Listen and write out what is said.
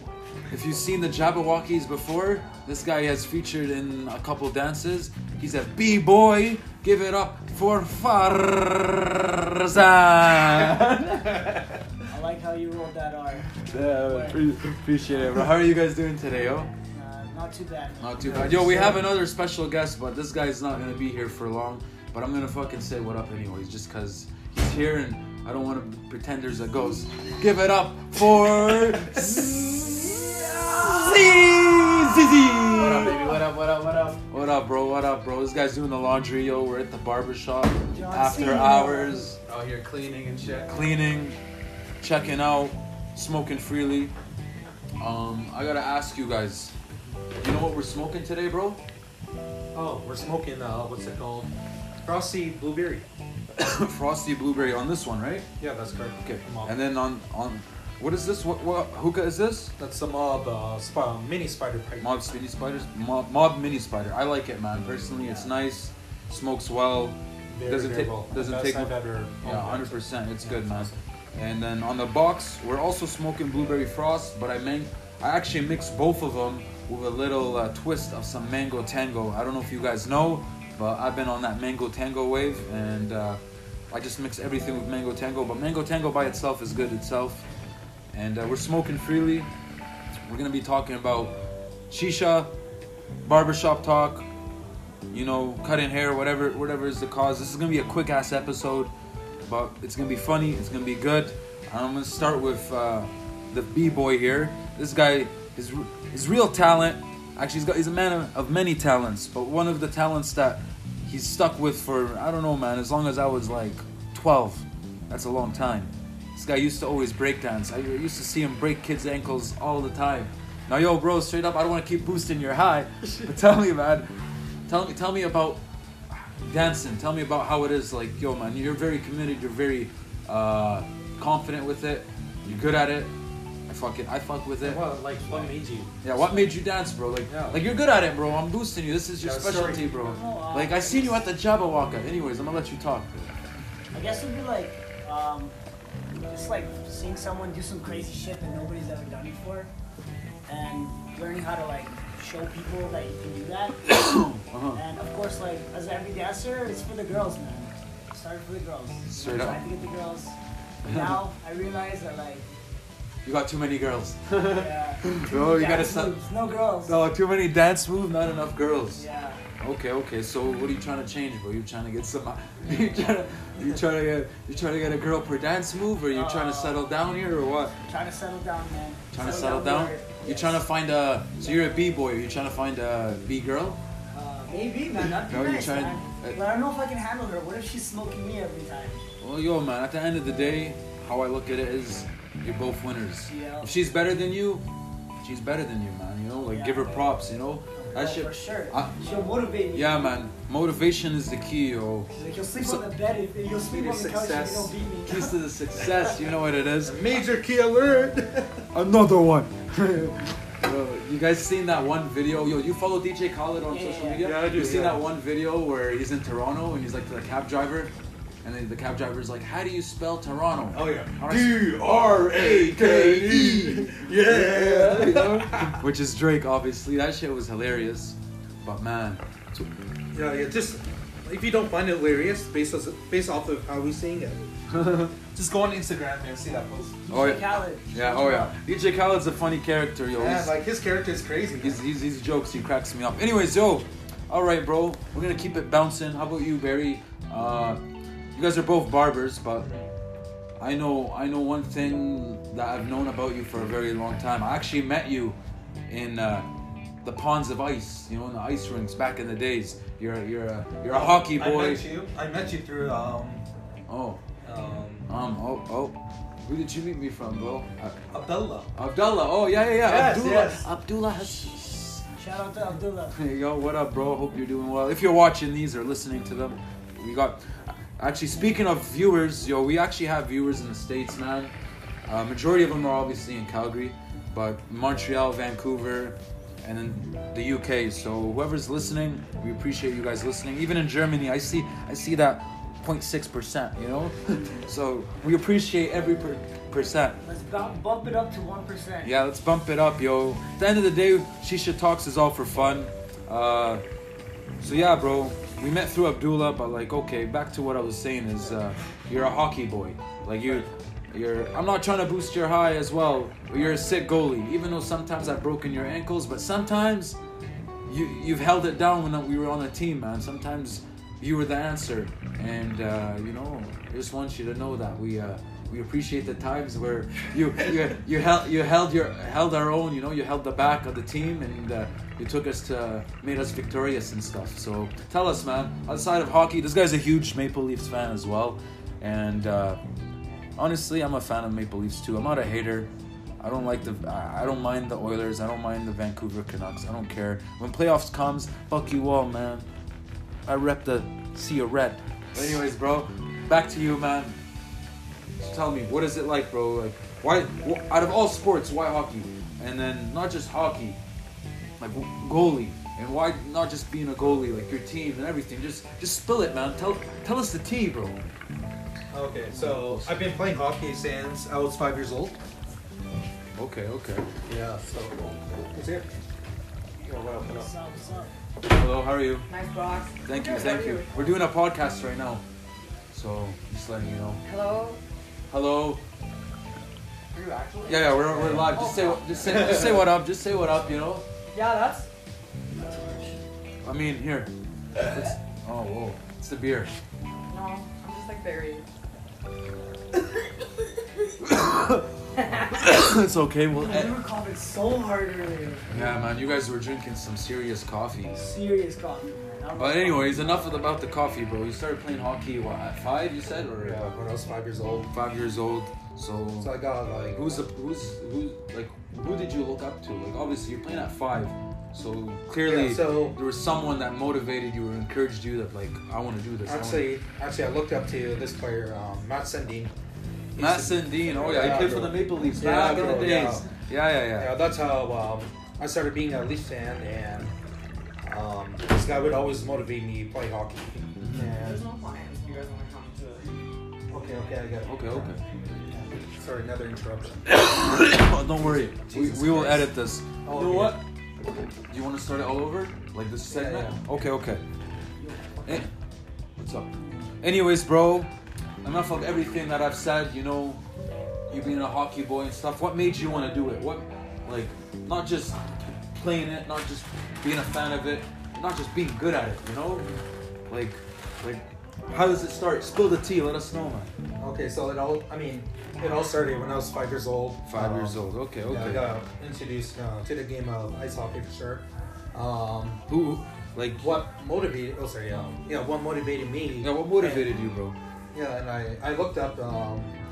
if you've seen the Jabberwockies before, this guy has featured in a couple dances. He's a b boy. Give it up for Farzan. I like how you rolled that R. yeah, pre- appreciate it. Bro. How are you guys doing today, yo? Uh, not too bad. Not too bad. Yo, we have another special guest, but this guy's not gonna be here for long. But I'm gonna fucking say what up anyways, just cause he's here and I don't wanna pretend there's a ghost. Give it up for ZZ! What up, baby? What up, what up, what up? What up, bro? What up, bro? This guy's doing the laundry, yo. We're at the barbershop John after Cena. hours, Out here cleaning and shit. cleaning, checking out, smoking freely. Um, I gotta ask you guys, you know what we're smoking today, bro? Oh, we're smoking, uh, what's it called? Frosty Blueberry. Frosty blueberry on this one, right? Yeah, that's correct. Okay. Come on. And then on on what is this? What what hookah is this? that's the mob, uh, sp- mini spider pipe. Mob mini spiders. Mob, mob mini spider. I like it, man. Personally, it's nice. Smokes well. Very, doesn't very take- well. doesn't Best take I've mu- ever Oh, Yeah, owned. hundred percent. It's good, man. And then on the box, we're also smoking blueberry frost, but I man- I actually mixed both of them with a little uh, twist of some mango tango. I don't know if you guys know, but I've been on that mango tango wave, and uh, I just mix everything with mango tango. But mango tango by itself is good itself, and uh, we're smoking freely. We're gonna be talking about shisha, barbershop talk, you know, cutting hair, whatever, whatever is the cause. This is gonna be a quick ass episode, but it's gonna be funny. It's gonna be good. And I'm gonna start with uh, the b boy here. This guy is his real talent. Actually, he's, got, he's a man of, of many talents, but one of the talents that he's stuck with for I don't know, man. As long as I was like 12, that's a long time. This guy used to always breakdance. I used to see him break kids' ankles all the time. Now, yo, bro, straight up, I don't want to keep boosting your high, but tell me, man, tell me, tell me about dancing. Tell me about how it is. Like, yo, man, you're very committed. You're very uh, confident with it. You're good at it. I fucking, I fuck with it. Well, like, what made you? Yeah, what made you dance, bro? Like, Yeah. like you're good at it, bro. I'm boosting you. This is your Yeah, sorry. specialty, bro. No, uh, Like, I seen you at the Jabberwocker. Anyways, I'm gonna let you talk. I guess it'd be like, um, just like seeing someone do some crazy shit that nobody's ever done before, and learning how to like show people that you can do that. Uh-huh. And of course, like as every dancer, it's for the girls, man. Started for the girls. Straight I up. tried to get the girls. Now I realize that like, You got too many girls. yeah, Bro, you gotta dance stop. moves, No girls. No, too many dance moves, not enough girls. Yeah. Okay, okay. So what are you trying to change, bro? You trying to get some? You trying to? You trying to get? You trying to get a girl per dance move, or you trying to Uh, settle down here, or what? Trying to settle down, man. Trying to settle down? lower. You Yes. trying to find a? So you're a b boy. Are you trying to find a b girl? Uh, maybe, man. That'd be No, you nice, tried- man. uh, but I don't know if I can handle her. What if she's smoking me every time? Well, yo, man. At the end of the day, how I look at it is, you're both winners. Yeah. If she's better than you, she's better than you, man. You know, like give her Yeah. props. You know, That oh, shit- for sure. I- She'll motivate you. Yeah, man. Motivation is the key, yo. She's like, you'll sleep on the bed. If, you'll sleep on the couch if you Success. don't beat me. Keys to the success. You know what it is. Major key alert. Another one. Yo, you guys seen that one video? Yo, you follow DJ Khaled on Yeah, social yeah, media? yeah. Yeah, I do, You seen yeah. that one video where he's in Toronto and he's like to the cab driver, and then the cab driver's like, "How do you spell Toronto?" Oh yeah. How do I spell- D R A K E. You Yeah. know? Which is Drake, obviously. That shit was hilarious. But man, Yeah, yeah. Just if you don't find it hilarious, based off, based off of how we sing it, Just go on Instagram and see that post. Oh, yeah. DJ Khaled. yeah, oh yeah. DJ Khaled's a funny character, yo. yeah, He's- like his character is crazy. He's, he's, he's jokes, he cracks me up. Anyways, yo, all right, bro, we're gonna keep it bouncing. How about you, Barry? Uh, you guys are both barbers, but I know I know one thing that I've known about you for a very long time. I actually met you in uh, the ponds of ice, you know, in the ice rinks back in the days. You're you're a, you're a hockey I boy. met you. I met you through um Oh, um um, oh, oh, who did you meet me from, bro? Uh, Abdullah. Abdullah. Oh yeah, yeah, yeah. Yes, Abdullah. yes. Abdullah. Has- Shout out to Abdullah. Hey, yo, what up, bro? Hope you're doing well. If you're watching these or listening to them, we got. Actually, speaking of viewers, yo, we actually have viewers in the States, man. Uh, majority of them are obviously in Calgary, but Montreal, Vancouver, and then the UK. So whoever's listening, we appreciate you guys listening. Even in Germany, I see I see that 0.6 percent. You know, so we appreciate every per- percent. Let's bump, bump it up to 1%. Yeah, let's bump it up, yo. At the end of the day, Shisha Talks is all for fun. Uh, so yeah, bro, we met through Abdullah, but like, okay, back to what I was saying is, uh, you're a hockey boy. Like you, you're. I'm not trying to boost your high as well. But you're a sick goalie, even though sometimes I've broken your ankles, but sometimes you you've held it down when we were on the team, man. Sometimes you were the answer, and uh, you know, I just want you to know that we uh, we appreciate the times where you you you held you held your held our own. You know, you held the back of the team, and uh, you took us to made us victorious and stuff. So tell us, man. Outside of hockey, this guy's a huge Maple Leafs fan as well, and. Uh, honestly, I'm a fan of Maple Leafs too. I'm not a hater. I don't like the. I I don't mind the Oilers. I don't mind the Vancouver Canucks. I don't care. When playoffs comes, fuck you all, man. I rep the sea of red. But anyways, bro, back to you, man. So tell me, what is it like, bro? Like, why? wh- out of all sports, why hockey? And then not just hockey, like w- goalie. And why not just being a goalie, like your team and everything? Just, just spill it, man. Tell, tell us the tea, bro. Okay, so I've been playing hockey since I was five years old. Okay, okay. Yeah. So who's here? Yeah, what up, what up? What's up, what's up? Hello, how are you? Nice box. Thank you, thank you. We're doing a podcast right now, so just letting you know. Hello. Hello. Are you actually? Yeah, yeah, we're, we're live. Just say just say just say what up. Just say what up. You know. Yeah, that's. I mean, here. It's, oh, whoa! It's the beer. No, I'm just like very. it's okay. We'll. Dude, we Ed- were coughing so hard earlier. yeah, man. You guys were drinking some serious coffee. Serious coughing, man. I don't But know. anyways, enough about the coffee, bro. You started playing hockey what at five? You said or uh, Yeah, when I was five years old. five years old. So. So I got like Who's the who's who like who did you look up to? Like obviously you're playing at five, so clearly Yeah, so- there was someone that motivated you or encouraged you that like I want to do this. I wanna- actually actually I looked up to this player, um, Matt Sundin. Matt Sandin, oh yeah, Yeah, he played bro. for the Maple Leafs Yeah, back in bro, the yeah. days. Yeah, yeah, yeah. Yeah, that's how um, I started being a Leafs fan, and um, this guy would always motivate me to play hockey. There's And no clients. You guys want to come to okay, okay, I got it. Okay, okay. Sorry, another interruption. Oh, Don't worry, we, Jesus we will Christ. edit this. Oh, you know okay. what? You want to start it all over, like this Yeah, segment? Okay, okay. Eh, what's up? Anyways, bro, enough of everything that I've said. You know, you being a hockey boy and stuff. What made you want to do it? What, like, not just playing it, not just being a fan of it, not just being good at it. You know, like, like, how does it start? Spill the tea. Let us know, man. Okay, so it all I mean, it all started when I was five years old. Five Um, years old. Okay, yeah, I okay. got introduced uh, to the game of ice hockey for sure. Um, Who, like, what motivated? Oh, sorry. Um, yeah, what motivated me? yeah, what motivated you, bro? Yeah, and I, I looked up um,